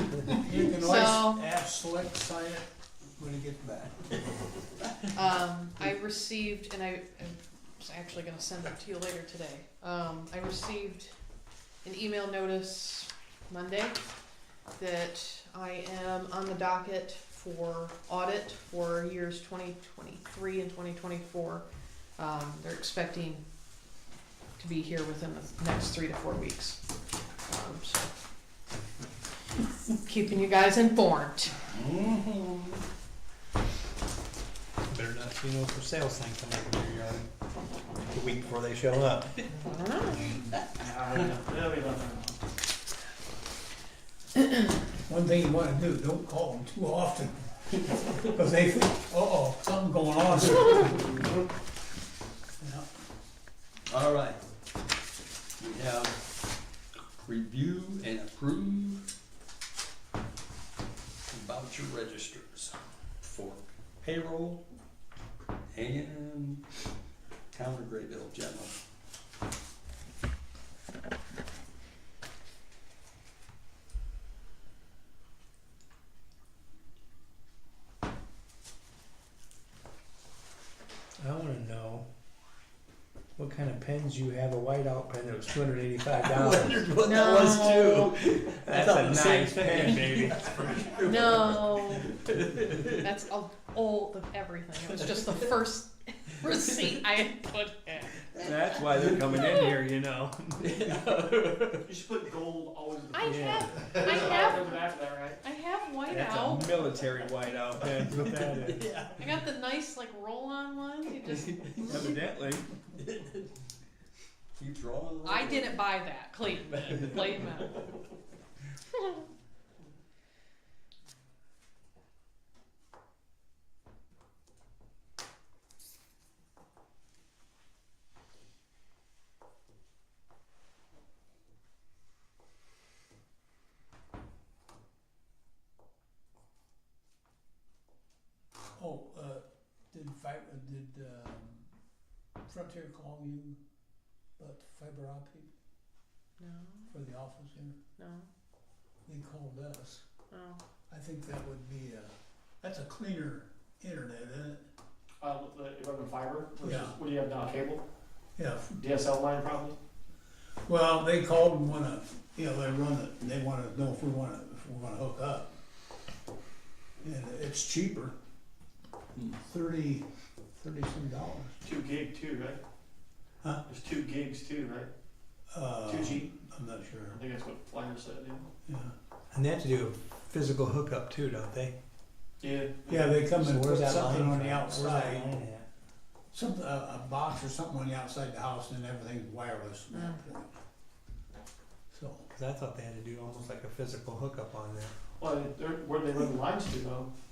can So- always ask, select, sign it when it gets back. Um, I received, and I, I'm just actually gonna send it to you later today. Um, I received an email notice Monday that I am on the docket for audit for years twenty twenty-three and twenty twenty-four. Um, they're expecting to be here within the next three to four weeks. Um, so. Keeping you guys informed. Better not see no for sale sign coming up in your yard the week before they show up. I don't know. One thing you wanna do, don't call them too often, cause they think, uh-oh, something going on. Yeah. All right. We have review and approve voucher registers for payroll and town of Graybill general. I wanna know what kind of pens you have, a whiteout pen that was two hundred eighty-five dollars. what that was No. too. That's a nice pen, baby. No. That's all, all of everything. It was just the first receipt I had put in. That's why they're coming in here, you know. You should put gold always in the I front. have, I have, Doesn't matter that, right? I have white That's out. a military whiteout pen, that's what that is. I got the nice like roll-on ones. You just, Evidently. Keep drawing. I didn't buy that. Clayton did. Clayton. did. Oh, uh, did fiber, did, um, Frontier call you about the fiber optic No, for the office here? no, They called us. no. I think that would be a, that's a cleaner internet, isn't it? Uh, the, if I'm in fiber, which is, Yeah. what do you have now, cable? Yeah, DSL line probably? well, they called and wanna, you know, they run it, and they wanna know if we wanna, if we wanna hook up. And it's cheaper, Hmm. thirty, thirty-some dollars. Two gig too, right? Huh? There's two gigs too, right? Uh, Two G? I'm not sure, I think that's what Flyer said, yeah. And they have to do a physical hookup too, don't they? yeah. Yeah. Yeah, they come So and put where's that something on line from? the Where's that outside. line at? Something, a, a box or something on the outside the house and then everything's wireless from that point. So, Cause I thought they had to do almost like a physical hookup on that. Well, they're, where they run the lines to though,